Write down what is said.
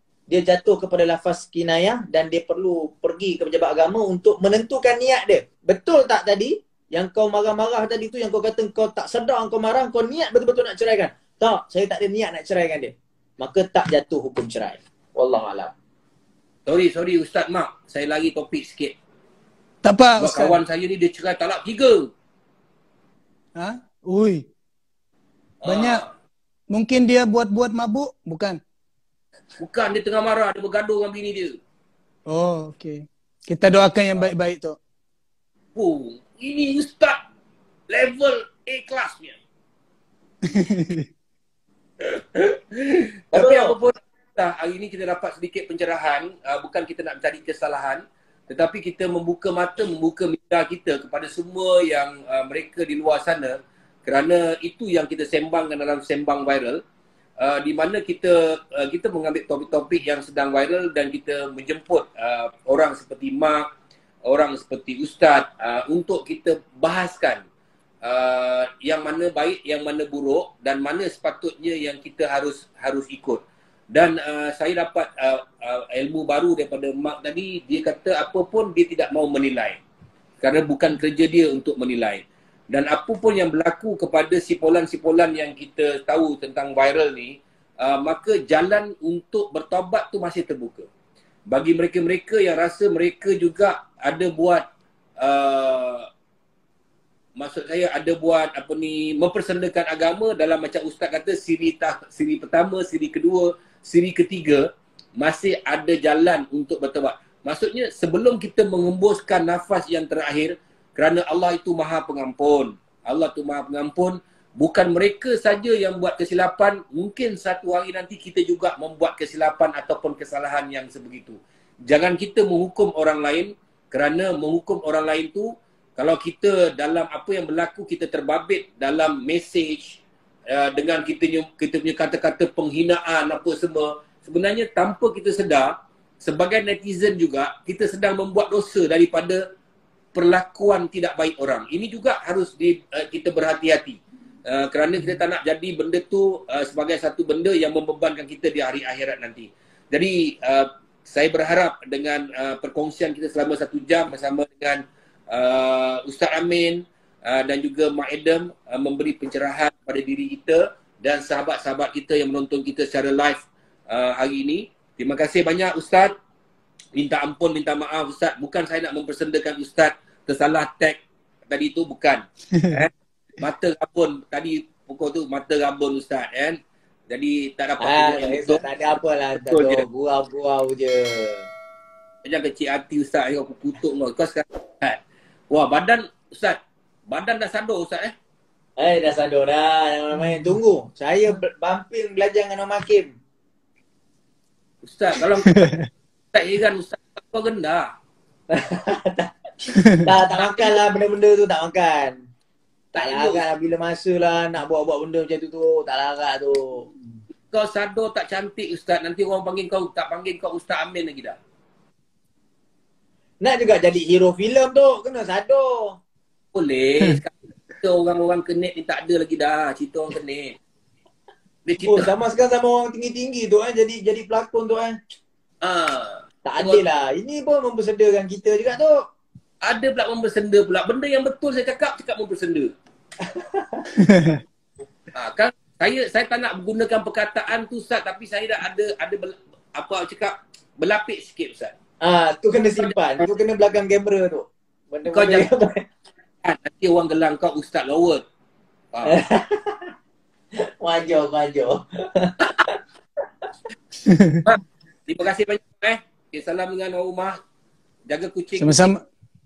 dia jatuh kepada lafaz kinayah dan dia perlu pergi ke pejabat agama untuk menentukan niat dia. Betul tak tadi? yang kau marah-marah tadi tu yang kau kata kau tak sedar kau marah kau niat betul-betul nak ceraikan. Tak saya tak ada niat nak ceraikan dia. Maka tak jatuh hukum cerai. Wallahu alam. Sorry sorry ustaz mak. Saya lagi topik sikit. Tak apa ustaz. kawan saya ni dia cerai talak tiga. Ha? Ui. Banyak. Ha. Mungkin dia buat-buat mabuk? Bukan. Bukan dia tengah marah dia bergaduh dengan bini dia. Oh okey. Kita doakan yang baik-baik tu. Oh, ini ustaz level A kelasnya. Tapi apa? pun hari ini kita dapat sedikit pencerahan, uh, bukan kita nak mencari kesalahan, tetapi kita membuka mata, membuka minda kita kepada semua yang uh, mereka di luar sana kerana itu yang kita sembangkan dalam sembang viral uh, di mana kita uh, kita mengambil topik-topik yang sedang viral dan kita menjemput uh, orang seperti Mak, orang seperti Ustaz uh, untuk kita bahaskan uh, yang mana baik, yang mana buruk dan mana sepatutnya yang kita harus harus ikut. Dan uh, saya dapat uh, uh, ilmu baru daripada Mak tadi, dia kata apa pun dia tidak mau menilai. Kerana bukan kerja dia untuk menilai. Dan apa pun yang berlaku kepada sipolan-sipolan yang kita tahu tentang viral ni, uh, maka jalan untuk bertobat tu masih terbuka. Bagi mereka-mereka yang rasa mereka juga ada buat uh, maksud saya ada buat apa ni mempersendakan agama dalam macam ustaz kata siri tah, siri pertama, siri kedua, siri ketiga masih ada jalan untuk bertobat. Maksudnya sebelum kita mengembuskan nafas yang terakhir kerana Allah itu Maha Pengampun. Allah itu Maha Pengampun. Bukan mereka saja yang buat kesilapan, mungkin satu hari nanti kita juga membuat kesilapan ataupun kesalahan yang sebegitu. Jangan kita menghukum orang lain kerana menghukum orang lain tu kalau kita dalam apa yang berlaku kita terbabit dalam message uh, dengan kita kita punya kata-kata penghinaan apa semua sebenarnya tanpa kita sedar sebagai netizen juga kita sedang membuat dosa daripada perlakuan tidak baik orang ini juga harus di, uh, kita berhati-hati uh, kerana kita tak nak jadi benda tu uh, sebagai satu benda yang membebankan kita di hari akhirat nanti jadi uh, saya berharap dengan uh, perkongsian kita selama satu jam bersama dengan uh, Ustaz Amin uh, dan juga Mak Adam uh, memberi pencerahan pada diri kita dan sahabat-sahabat kita yang menonton kita secara live uh, hari ini. Terima kasih banyak Ustaz. Minta ampun, minta maaf Ustaz. Bukan saya nak mempersendakan Ustaz tersalah tag tadi tu bukan. eh? Mata rabun tadi pukul tu mata rabun Ustaz kan. Jadi tak dapat ah, ya, tak ada apalah. Gurau-gurau je. Jangan kecil hati Ustaz. Aku kutuk kau. Kau sekarang. Eh. Wah, badan Ustaz. Badan dah sadar Ustaz eh? Eh, dah sadar dah. Yang main tunggu. Saya bampil belajar dengan Om Hakim. Ustaz, kalau tak heran Ustaz, kau rendah. tak, tak makan lah benda-benda tu tak makan. Tak larat lah bila masa lah nak buat-buat benda macam tu tu. Tak larat tu. Kau sadar tak cantik Ustaz. Nanti orang panggil kau, tak panggil kau Ustaz Amin lagi dah. Nak juga jadi hero filem tu, kena sado. Boleh. Cerita orang-orang kenet ni tak ada lagi dah. Cerita orang kenet. Dia cerita. Oh, sama sekarang sama orang tinggi-tinggi tu eh. Jadi jadi pelakon tu eh. Ah. Tak adil lah. Ini pun mempersedakan kita juga tu. Ada pula mempersenda pula. Benda yang betul saya cakap, cakap mempersenda. ha, kan saya saya tak nak menggunakan perkataan tu Ustaz tapi saya dah ada ada apa cakap berlapik sikit Ustaz. Ah, tu kena simpan. Tu kena belakang kamera tu. Benda kau jangan nanti orang gelang kau Ustaz Lower. Ah. wajar, wajar. Terima kasih banyak eh. Okay, salam dengan rumah. Jaga kucing. Sama-sama.